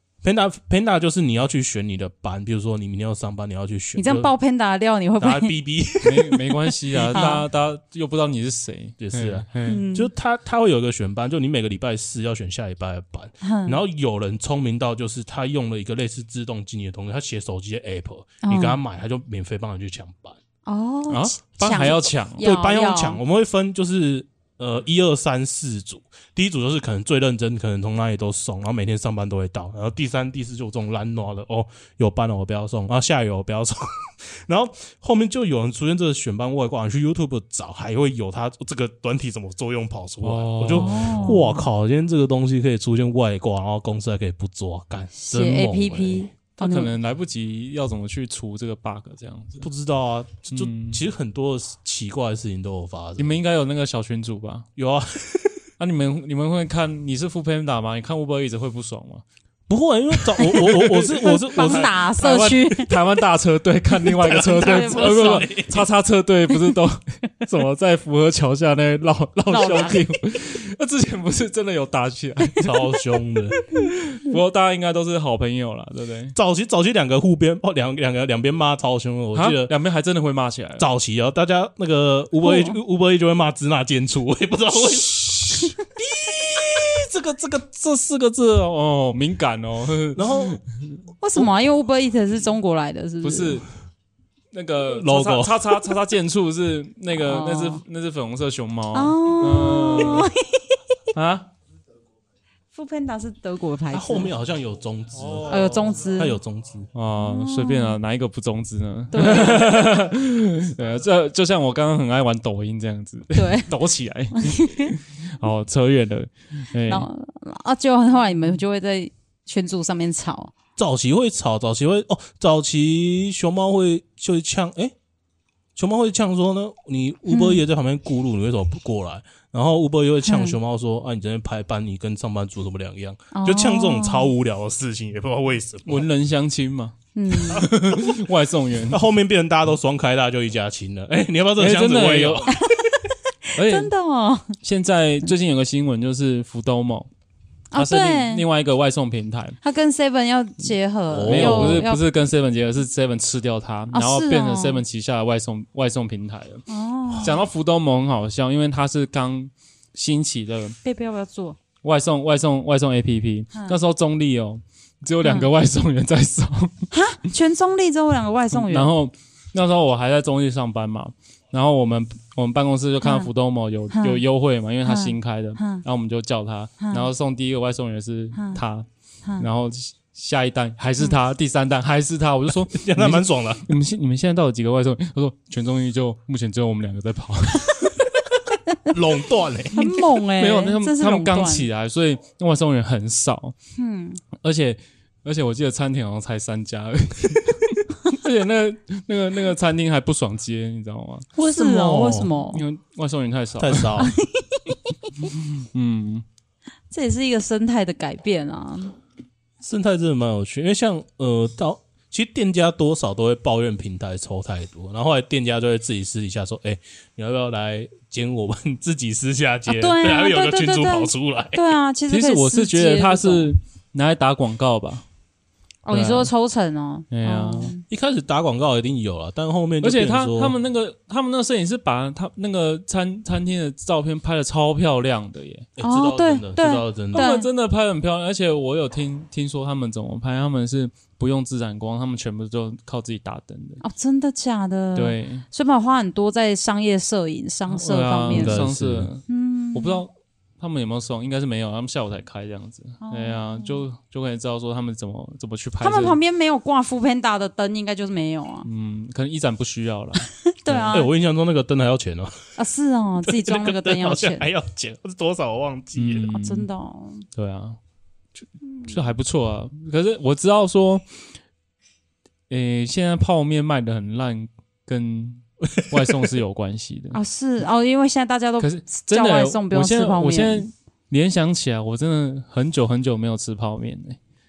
Panda Panda 就是你要去选你的班，比如说你明天要上班，你要去选。你这样爆喷打料，你会不打会？B B，没没关系啊， 好大家大家又不知道你是谁，也是啊嘿，嘿嗯就是他他会有一个选班，就你每个礼拜四要选下礼拜的班。哼然后有人聪明到就是他用了一个类似自动记忆的东西，他写手机的 app，哦你给他买，他就免费帮你去抢班。啊哦，，班抢还要抢，要对，班要用抢，我们会分就是呃一二三四组，第一组就是可能最认真，可能从哪里都送，然后每天上班都会到。然后第三、第四就有这种懒惰的哦，有班了我不要送，然后下雨我不要送。 然后后面就有人出现这个选班外挂，你去 YouTube 找，还会有他这个短体怎么作用跑出来，哦我就哦我靠，今天这个东西可以出现外挂，然后公司还可以不抓，干写真猛、欸、 A P P，他可能来不及要怎么去除这个 bug 这样子。不知道啊，就就嗯其实很多奇怪的事情都有发你生。们应该有那个小群组吧？有啊， 啊，你们你们会看你是副 Panda 吗？你看 Uber 一直会不爽吗？不会，因为早我我我我是我是我帮是打台湾社区， 台湾大车队看另外一个车队，台湾大车队呃不不不，叉叉车队不是都 怎么在福和桥下那绕绕绕兄哪弟？那之前不是真的有打起来？ 超凶的。不过大家应该都是好朋友啦，对不对？早期早期两个互边哦，两两个两边骂超凶的，我记啊得。两边还真的会骂起来了。早期啊，大家那个吴伯义吴伯义就会骂支那奸 畜，我也不知道为什 这个这个这四个字哦，敏感哦，呵么。然后为什么啊？因为 Uber Eat 是中国来的，是不是那个 Logo 叉叉叉叉叉剑处是那个哦那只那只粉红色熊猫呃 哦，啊，富 Panda 是德国的牌子，他啊后面好像有中资，呃有中资他，有中资，啊，随便啊，哪一个不中资呢？对 对啊，这就像我刚刚很爱玩抖音这样子， 对，抖起来。 好，扯远 了。哎然，后啊，就后来你们就会在群组上面吵，早期会吵，早期会哦，早期熊猫会就会呛，哎、熊猫会呛说呢，你吴伯爷在旁边咕噜，你为什么不过来？然后吴伯爷会呛嗯熊猫说，啊，你在那边排班，你跟上班族什么两样？就呛这种哦超无聊的事情，也不知道为什么。文人相亲嘛，嗯，外送员那，后面变成大家都双开，大家就一家亲了。哎、你要不要这个哎箱子真的我也有？而且 真的哦，哎现在最近有个新闻，就是福兜某，它啊是另对另，外一个外送平台，它跟 Seven 要结合，哦没有，不是要不是跟 Seven 结合，是 Seven 吃掉它，然后是哦变成 Seven 旗下的外送外送平台了。哦，讲到福东盟很好笑，因为它是刚兴起的贝贝要不要做？外送外送外送 APP，、那嗯时候中立哦，只有两个外送员在送，全中立之后两个外送员，嗯然后那时候我还在中立上班嘛，然后我们我们办公室就看到福东盟有、嗯有优惠嘛，因为它嗯新开的，嗯然后我们就叫他，嗯然后送第一个外送员是嗯他，嗯然后下一单还是他，第三单还是他，我就 说这 样那蛮爽的。你们现你们现在到底几个外送员？他说全中医就目前只有我们两个在跑，垄断哎，很猛 哎、欸，没有，那他这们是他们垄断刚起来，所以外送员很少，嗯，而且而且我记得餐厅好像才三家而已， 而且那个那个那个餐厅还不爽接，你知道吗？为什么？为什么？因为外送员太少，太少了。嗯，这也是一个生态的改变啊。生态真的蛮有趣，因为像呃，到其实店家多少都会抱怨平台抽太多，然后后来店家就会自己私底下说：“哎、你要不要来兼我们 自己私下接？”啊对啊然后有对个对群对主对跑出来，对啊，其其可以实我是私觉得接他这种是拿来打广告吧，哦，你说抽成哦，对啊哦一开始打广告一定有了，但后面就而且变成他说他们那个他们那个摄影师把他那个餐餐厅的照片拍的超漂亮的耶，哎知道哦对真的，对哦知道真的，对他们真的拍得很漂亮，而且我有听听说他们怎么拍，他们是不用自然光，他们全部都靠自己打灯的。哦，真的假的？，对，所以他们花很多在商业摄影、商社对啊嗯方面应。该上次是嗯，我不知道他们有没有送，应该是没有，他们下午才开这样子。哦对啊，就就可以知道说他们怎么怎么去拍。他们旁，边没有挂 f o o Panda 的灯，应该就是没有啊。嗯，可能一盏不需要了。对啊哎，我印象中那个灯还要钱哦，啊，是哦，自己装那个灯要 好像钱，还要钱，是多少我忘记嗯了。哦真的哦，对啊，嗯就就还不错啊。可是我知道说，诶、现在泡面卖的很烂， 跟外送是有关系的。啊是哦，因为现在大家都可是真叫的、外送不我用现吃在泡面，我现在联想起来，我真的很久很久没有吃泡面欸了。